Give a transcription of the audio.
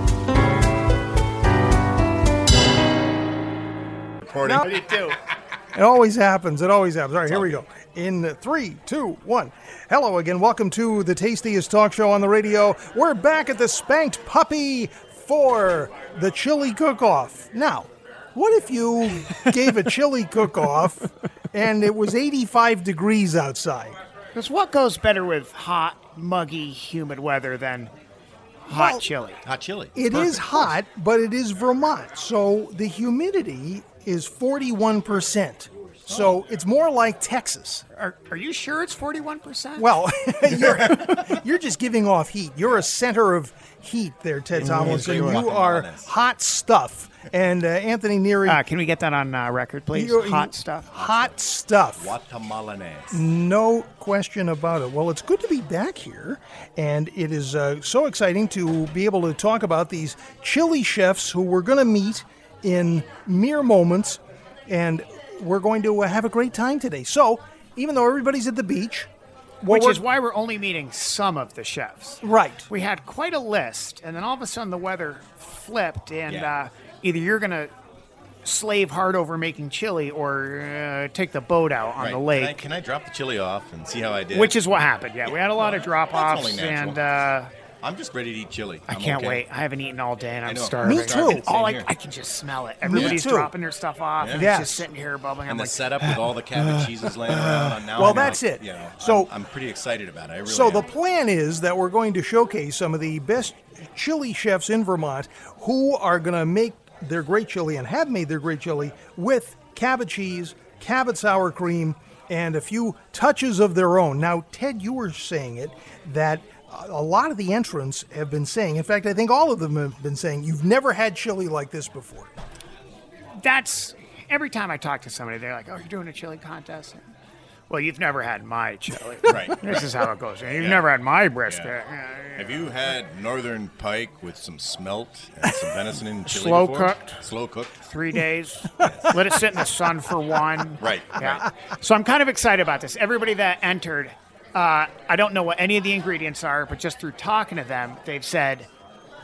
Recording. It always happens. It always happens. All right, here we go. In three, two, one. Hello again. Welcome to the tastiest talk show on the radio. We're back at the Spanked Puppy for the chili cook off. Now, what if you gave a chili cook off and it was 85 degrees outside? Because what goes better with hot, muggy, humid weather than hot Well- chili? Hot chili. It is hot, but it is Vermont. So the humidity is 41%. So it's more like Texas. Are, are you sure it's 41%? Well, you're, you're just giving off heat. You're a center of heat there, Ted Tomlinson. Mm, you're You fucking are honest. hot stuff. And uh, Anthony Neary. uh, can we get that on uh, record, please? you- hot you- stuff. Hot stuff. Guatemalanese. No question about it. Well, it's good to be back here, and it is uh, so exciting to be able to talk about these chili chefs who we're going to meet in mere moments, and we're going to uh, have a great time today. So, even though everybody's at the beach, what Which we're- is why we're only meeting some of the chefs. right. We had quite a list, and then all of a sudden the weather flipped, and Yeah. uh, either you're going to slave hard over making chili or uh, take the boat out on Right. the Can I, lake. can I drop the chili off and see how I did? Which is what happened. Yeah, we had a lot of That's drop offs, only natural. and uh, I'm just ready to eat chili. I I'm can't okay. wait. I haven't eaten all day, and I'm know. starving. Me too. And All Same I, here. I can just smell it. Everybody's too. dropping their stuff off. and Yes. it's just sitting here bubbling. I'm And the like, setup with all the cabbage cheeses laying around. and Now Well, I'm like, that's it. You know, So- I'm, I'm pretty excited about it. I really So am. the plan is that we're going to showcase some of the best chili chefs in Vermont who are going to make their great chili and have made their great chili with cabbage cheese, cabbage sour cream, and a few touches of their own. Now, Ted, you were saying it that a- a lot of the entrants have been saying, in fact, I think all of them have been saying, you've never had chili like this before. that's every time I talk to somebody, they're like, "Oh, you're doing a chili contest." Well, you've never had my chili. Right. This is how it goes. You've never had my brisket. Uh, Have you had northern pike with some smelt and some venison and chili? Slow before? cooked. Slow cooked. Three days. Let it sit in the sun for one. Right, Yeah. So I'm kind of excited about this. Everybody that entered, uh, I don't know what any of the ingredients are, but just through talking to them, they've said